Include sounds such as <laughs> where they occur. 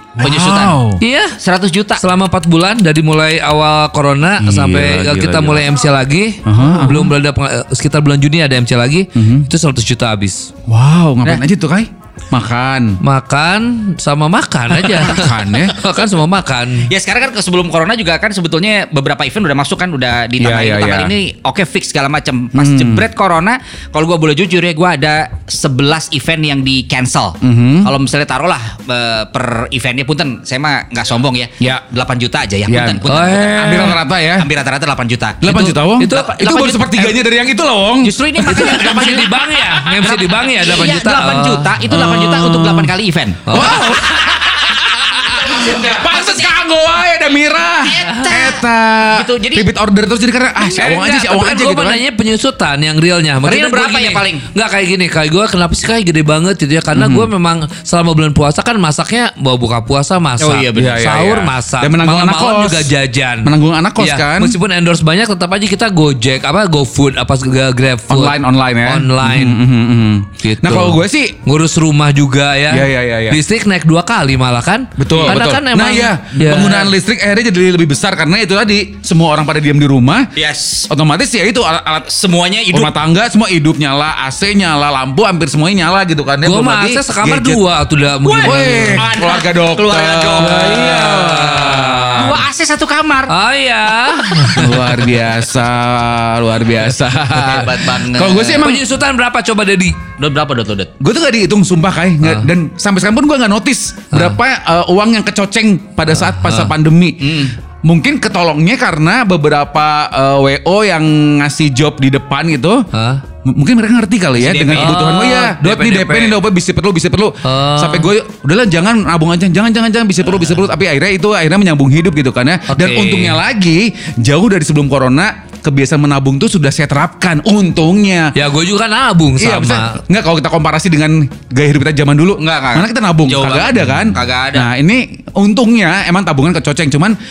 Penyusutan. Wow. Iya, 100 juta. selama 4 bulan dari mulai awal corona sampai gila, kita gila. mulai MC lagi, belum berada peng- sekitar bulan Juni ada MC lagi, itu 100 juta habis. wow ngapain aja tuh kai makan Makan sama makan aja. <laughs> Makan ya. makan sama makan. Ya sekarang kan ke- sebelum corona juga kan sebetulnya beberapa event udah masuk kan udah di tanggal Iya, ini iya, tanggal iya. ini oke fix segala macam. Pas jebret corona, kalau gua boleh jujur ya gua ada 11 event yang di cancel. Kalau misalnya taruhlah eh, per eventnya punten, saya mah nggak sombong ya. Ya. 8 juta aja ya. Ya. Punten, punten, Oh, punten. eh. hampir rata-rata ya Hampir rata-rata 8 juta. 8 juta wong itu- itu, delapan- itu delapan baru juta. sepertiganya dari yang itu loh wong Justru ini makanya 8 MC juta di bank ya, MC di bank ya 8 Iya, juta. 8 Oh. juta itu 8 juta untuk 8 kali event. wow <laughs> Pantes kanggo wae ada Mira. Eta. Eta. Gitu, jadi- repeat order terus jadi karena ah si Awang aja si Awang aja gitu kan. nanya penyusutan yang realnya. Real berapa ya paling? Nggak kayak gini, kayak gue kenapa sih kayak gede banget gitu ya? Karena Mhm. gue memang selama bulan puasa kan masaknya mau buka puasa masak, Oh iya, benar. Iya, iya, sahur iya. masak, Dan menanggung anak kos. juga jajan, Menanggung anak kos Iya, kan. Meskipun endorse banyak, tetap aja kita Gojek, apa GoFood, apa segala Grab Food, Online online ya. online. Mhm, mhm. Gitu. Nah kalau gue sih ngurus rumah juga ya. Iya, iya, iya. Listrik naik dua kali malah kan? Betul, Karena kan emang nah ya, ya. penggunaan listrik akhirnya jadi lebih besar karena itu tadi semua orang pada diam di rumah. Yes. Otomatis ya itu alat-alat Semuanya hidup. rumah tangga semua hidup nyala, AC nyala, lampu hampir semuanya nyala gitu kan. Gue mah AC sekamar gadget. dua tuh udah Anak, keluarga dokter. keluarga dokter. Iya. Dua AC satu kamar. Oh iya. <laughs> luar biasa, luar biasa. Hebat banget. Kalau gue sih emang Penyusutan berapa coba Dedi? Dot berapa dot dot? gue tuh gak dihitung sumpah kai Nggak- Ah. dan sampai sekarang pun gue nggak notice berapa uh, uang yang kecoceng pada saat Ah. masa pandemi. Mungkin ketolongnya karena beberapa uh, WO yang ngasih job di depan gitu. Hah? Mungkin mereka ngerti kali ya dengan kebutuhan oh ya, dot DP, nih DP nih DP bisa perlu bisa perlu. Oh. Sampai gue udahlah jangan nabung aja, jangan jangan jangan bisa perlu bisa perlu tapi akhirnya itu akhirnya menyambung hidup gitu kan ya. Dan untungnya lagi jauh dari sebelum corona kebiasaan menabung tuh sudah saya terapkan untungnya. Ya gue juga nabung Iya, sama. bisa. Enggak kalau kita komparasi dengan gaya hidup kita zaman dulu. Enggak, enggak. Mana kita nabung? Jauh kagak ada kan? Kagak ada. Nah, ini untungnya emang tabungan kecoceng cuman